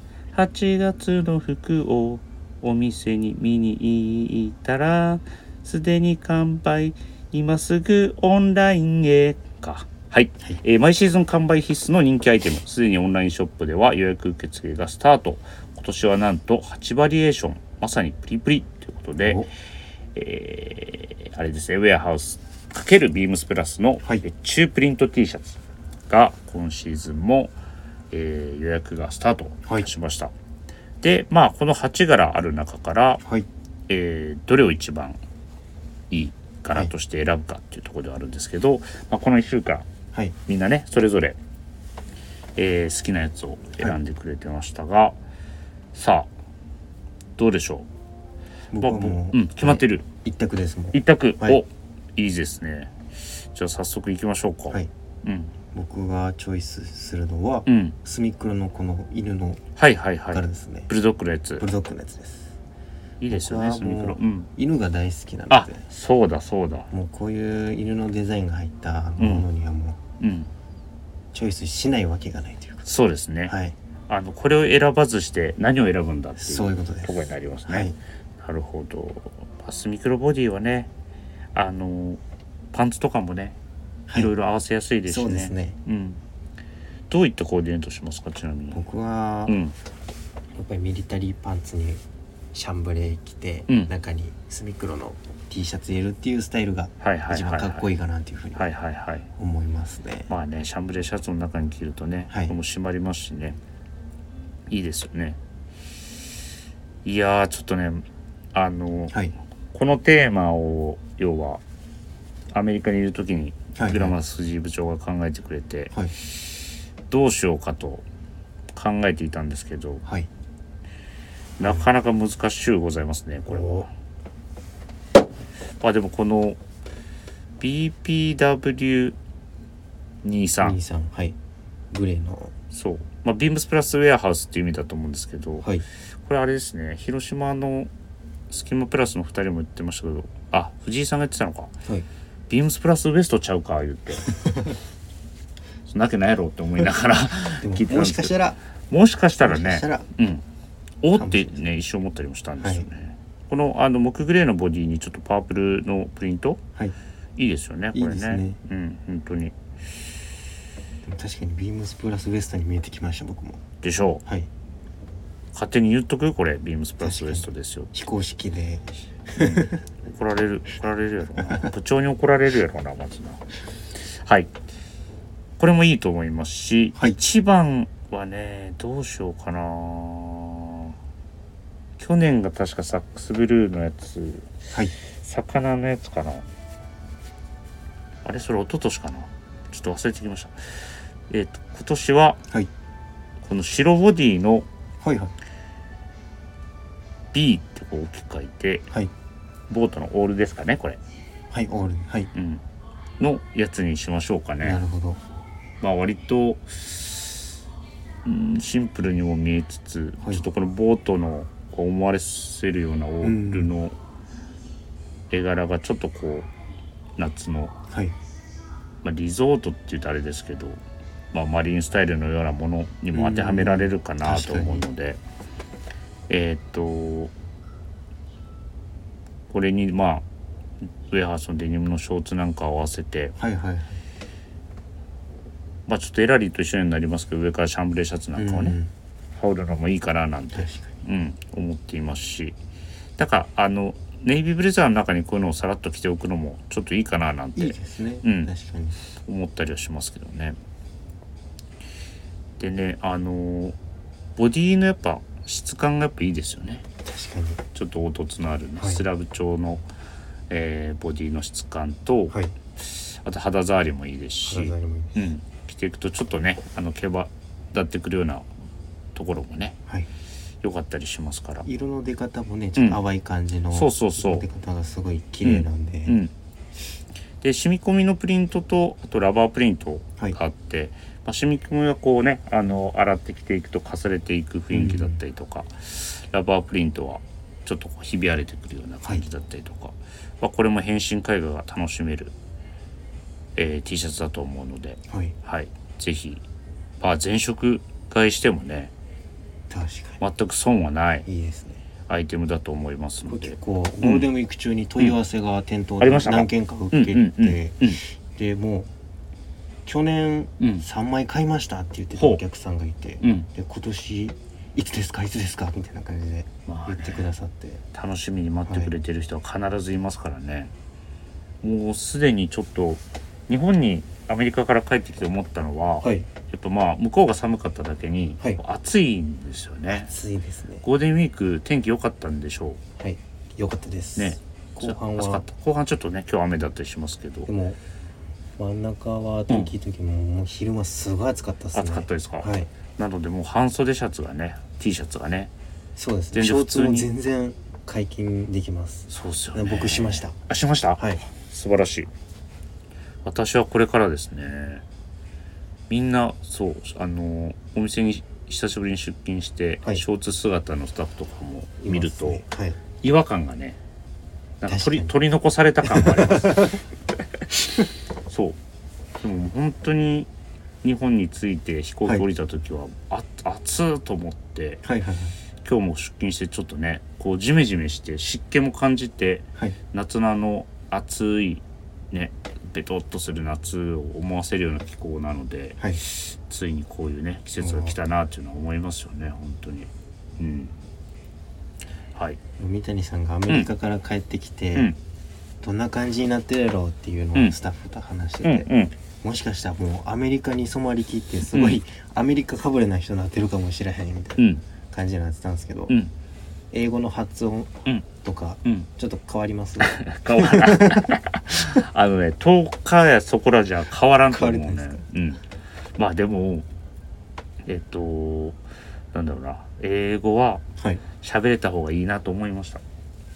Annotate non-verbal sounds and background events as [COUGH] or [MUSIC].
な ?8 月の服をお店に見に行ったら、すでに完売。今すぐオンラインへ。か。はい、はいえー毎シーズン完売必須の人気アイテム。すでにオンラインショップでは予約受付がスタート。今年はなんと8バリエーション。まさにプリプリということで。おえーあれですね、ウェアハウス×ビームスプラスのはいえ中プリント T シャツが今シーズンも、えー予約がスタートいたしました。で、まあ、この8柄ある中から、はいえーどれを一番いい柄として選ぶかっていうところではあるんですけど、まあ、この1週間、はいみんなねそれぞれ、えー好きなやつを選んでくれてましたが、さあどうでしょう僕まあはもう、うん、決まってるる、一択ですもん一択、はいおいいですねじゃあ早速行きましょうか、はいうん僕がチョイスするのは、うんスミクロのこの犬のはいはいは柄いですね、ブルドッグのやつブルドッグのやつですいいですよね僕スはもミうクロうん犬が大好きなのあでそうだそうだもうこういう犬のデザインが入ったものにはもううんチョイスしないわけがないというか、そうですね、はいあのこれを選ばずして何を選ぶんだっていうそういうことですころになりますね、はいなるほどまあスミクロボディはねあのパンツとかもねはいいろいろ合わせやすいですしね、そうですねうんどういったコーディネートしますかちなみに僕は、うやんっぱりミリタリーパンツにシャンブレー着て、うん中にスミクロの T シャツ入れるっていうスタイルがはいはいはいはい一番かっこいいかなというふうにはいはいはい思いますね、まあねシャンブレーシャツの中に着るとね、はいこれも締まりますしねいいですよねいやーちょっとねあの、はいこのテーマを要はアメリカにいる時にはいグラマス藤井部長が考えてくれて、はいどうしようかと考えていたんですけどはいなかなか難しゅうございますねこれは。おまあでもこの BPW23 兄さんはいグレーのそう、まあ、ビームスプラスウェアハウスっていう意味だと思うんですけど、はいこれあれですね広島のスキマプラスの2人も言ってましたけどあ藤井さんが言ってたのかはいビームスプラスウエストちゃうか言って [LAUGHS] そんなわけないやろって思いながらで聞いてもたんもでしすけかどしたらもしかしたらもしかねしたらうんおーってね一瞬思ったりもしたんですよね、このあの木グレーのボディにちょっとパープルのプリントはいいいですよねこいいれねですねうん本当にでも確かにビームスプラスウエストに見えてきました僕もでしょうはい勝手に言っとくこれビームスプラスウエストですよ非公式で怒られる怒られるやろな部長に怒られるやろなまずなはいこれもいいと思いますし、はい一番はねどうしようかな去年が確かサックスブルーのやつはい魚のやつかなあれそれ一昨年かなちょっと忘れてきましたえっ、と今年ははいこの白ボディのはいはい B ってこう大きく書いてはいボートのオールですかねこれ、はいオールはい、うん、のやつにしましょうかねなるほどまあ割と、うん、シンプルにも見えつつ、はいちょっとこのボートのこう思わせるようなオールの絵柄がちょっとこう夏の、はいまあ、リゾートって言うとあれですけど、まあ、マリンスタイルのようなものにも当てはめられるかなうんと思うので、えーっとこれにまあウェアハースのデニムのショーツなんかを合わせてはいはいはいまあちょっとエラリーと一緒になりますけど上からシャンブレーシャツなんかをね、うん羽織るのもいいかななんて、確かうん、思っていますしだからあのネイビーブレザーの中にこういうのをさらっと着ておくのもちょっといいかななんにいいてですね、うん確かに思ったりはしますけどね。でねあのボディのやっぱ質感がやっぱいいですよね。確かにちょっと凹凸のあるね、はいスラブ調の、えーボディの質感と、はいあと肌触りもいいですし。体にもいいうん、着ていくとちょっとねあの毛羽立ってくるようなところもねはい良かったりしますから、色の出方もねちょっと淡い感じの、そうそうそう色の出方がすごい綺麗なんで、うん、で染み込みのプリントとあとラバープリントはいがあって、まあ、染み込みはこうねあの洗ってきていくとかされていく雰囲気だったりとか、ラバープリントはちょっとこうひび割れてくるような感じだったりとか、まあ、これも変身絵画が楽しめる、えー T シャツだと思うので、はいはい、ぜひ、まあ、前色買いしてもね確か全く損はないにいいですねアイテムだと思いますこのれで結。構ゴールデンウィーク中に問い合わせが店頭あでりましたか何件か受うんけて、うんうんうんでもう去年うん3枚買いましたって言ってたほうお客さんがいて、うんで今年いつですかいつですかみたいな感じでまあ言ねってくださって、楽しみに待ってくれてる人は必ずいますからね、もうすでにちょっと日本にアメリカから帰ってきて思ったのは、はいやっぱまあ向こうが寒かっただけに、はい暑いんですよね暑いですねゴールデンウィーク天気良かったんでしょはい良かったです、うね後半暑かっはた後半ちょっとね今日雨だったりしますけどでも真ん中は時々ももう昼間すごい暑かったですね暑かったですかはいなのでもう半袖シャツがね T シャツがねそうです全ね然ショーツも普通に全然解禁できますそうですよね僕しましたあしました、はい素晴らしい私はこれからですねみんなそうあのお店に久しぶりに出勤して、はいショーツ姿のスタッフとかもいますね見ると、はい違和感がねなんか確か取にり取り残された感があります [LAUGHS] そうでも本当に日本に着いて飛行機降りた時は、あ暑っと思ってはいはい今日も出勤してちょっとねこうジメジメして湿気も感じてはい夏のあの暑いねベトっとする夏を思わせるような気候なのではいついにこういうね季節が来たなっていうのは思いますよね本当にうんはい三谷さんがアメリカから帰ってきて、うんどんな感じになってるやろうっていううのんをスタッフと話してうんうて、んもしかしたらもうアメリカに染まりきってすごい、うんアメリカかぶれな人になってるかもしれへんみたういなん感じになってたんですけど、うん英語の発音うんとかうんちょっと変わ [LAUGHS] りますね変わらん [LAUGHS] あのね10日やそこらじゃ変わらんと思う変わらないねですかうんまあでもえっとなんだろうな英語ははい喋れた方がいいなと思いました